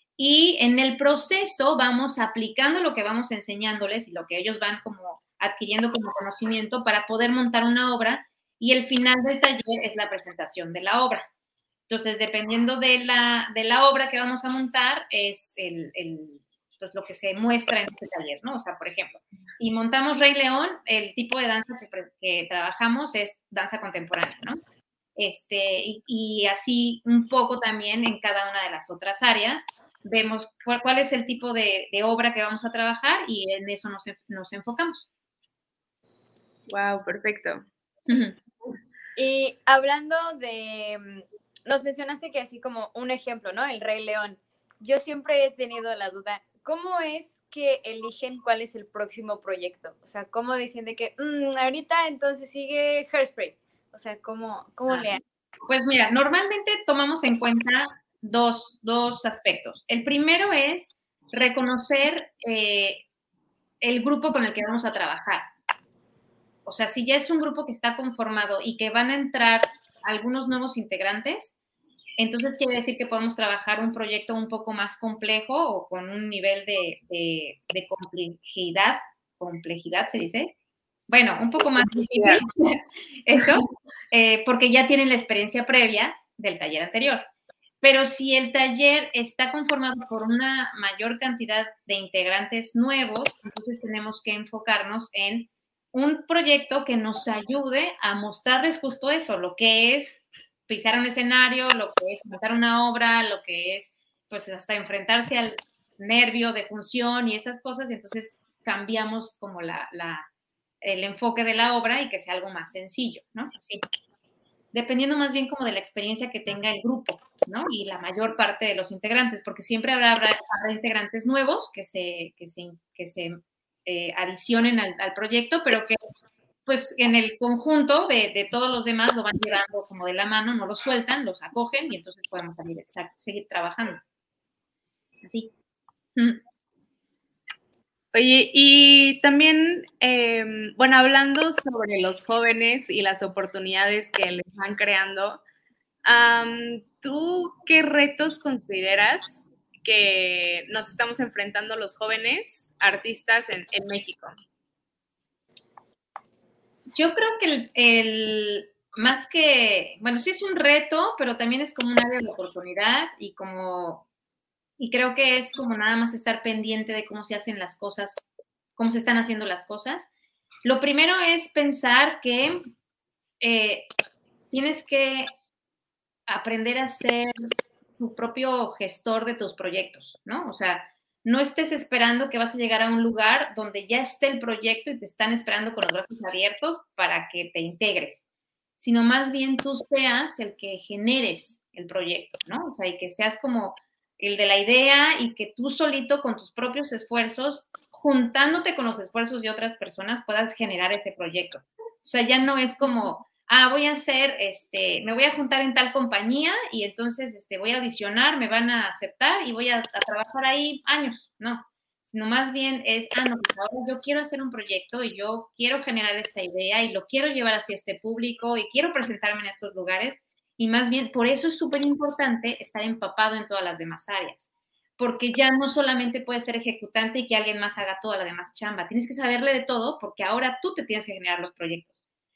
y en el proceso vamos aplicando lo que vamos enseñándoles y lo que ellos van como adquiriendo como conocimiento para poder montar una obra y el final del taller es la presentación de la obra. Entonces, dependiendo de la, de la obra que vamos a montar, es el, pues, lo que se muestra en este taller, ¿no? O sea, por ejemplo, si montamos Rey León, el tipo de danza que, trabajamos es danza contemporánea, ¿no? Este, y, así un poco también en cada una de las otras áreas. vemos cuál, es el tipo de, obra que vamos a trabajar y en eso nos, enfocamos. Wow, perfecto. Y hablando de, nos mencionaste que así como un ejemplo, ¿no? El Rey León. Yo siempre he tenido la duda, ¿cómo es que eligen cuál es el próximo proyecto? O sea, ¿cómo dicen de que mm, ahorita entonces sigue Hairspray? O sea, ¿cómo, cómo le hacen? Pues mira, normalmente tomamos en cuenta dos, aspectos. El primero es reconocer eh, el grupo con el que vamos a trabajar. O sea, si ya es un grupo que está conformado y que van a entrar algunos nuevos integrantes, entonces quiere decir que podemos trabajar un proyecto un poco más complejo o con un nivel de, complejidad, complejidad se dice. Bueno, un poco más difícil, eso, eh, porque ya tienen la experiencia previa del taller anterior. Pero si el taller está conformado por una mayor cantidad de integrantes nuevos, entonces tenemos que enfocarnos en un proyecto que nos ayude a mostrarles justo eso, lo que es pisar un escenario, lo que es montar una obra, lo que es, pues, hasta enfrentarse al nervio de función y esas cosas, y entonces cambiamos como la, el enfoque de la obra y que sea algo más sencillo, ¿no? Así dependiendo más bien como de la experiencia que tenga el grupo, ¿no? Y la mayor parte de los integrantes, porque siempre habrá, habrá, integrantes nuevos que se, que se, que se eh, adicionen al, proyecto, pero que pues en el conjunto de, todos los demás lo van llevando como de la mano, no lo sueltan, los acogen y entonces podemos salir, seguir trabajando. Así. Oye, y también, em, bueno, hablando sobre los jóvenes y las oportunidades que les van creando, ¿tú qué retos consideras que nos estamos enfrentando los jóvenes artistas en, México? Yo creo que el, más que, bueno, sí es un reto, pero también es como un área de oportunidad y como y creo que es como nada más estar pendiente de cómo se hacen las cosas, cómo se están haciendo las cosas. Lo primero es pensar que eh, tienes que aprender a ser tu propio gestor de tus proyectos, ¿no? O sea, no estés esperando que vas a llegar a un lugar donde ya esté el proyecto y te están esperando con los brazos abiertos para que te integres, sino más bien tú seas el que generes el proyecto, ¿no? O sea, y que seas como el de la idea y que tú solito con tus propios esfuerzos, juntándote con los esfuerzos de otras personas, puedas generar ese proyecto. O sea, ya no es como, ah, voy a hacer, este, me voy a juntar en tal compañía y entonces este, voy a audicionar, me van a aceptar y voy a, trabajar ahí años. No, sino más bien es, ah, no, pues ahora yo quiero hacer un proyecto y yo quiero generar esta idea y lo quiero llevar hacia este público y quiero presentarme en estos lugares. Y más bien, por eso es súper importante estar empapado en todas las demás áreas, porque ya no solamente puedes ser ejecutante y que alguien más haga toda la demás chamba, tienes que saberle de todo porque ahora tú te tienes que generar los proyectos,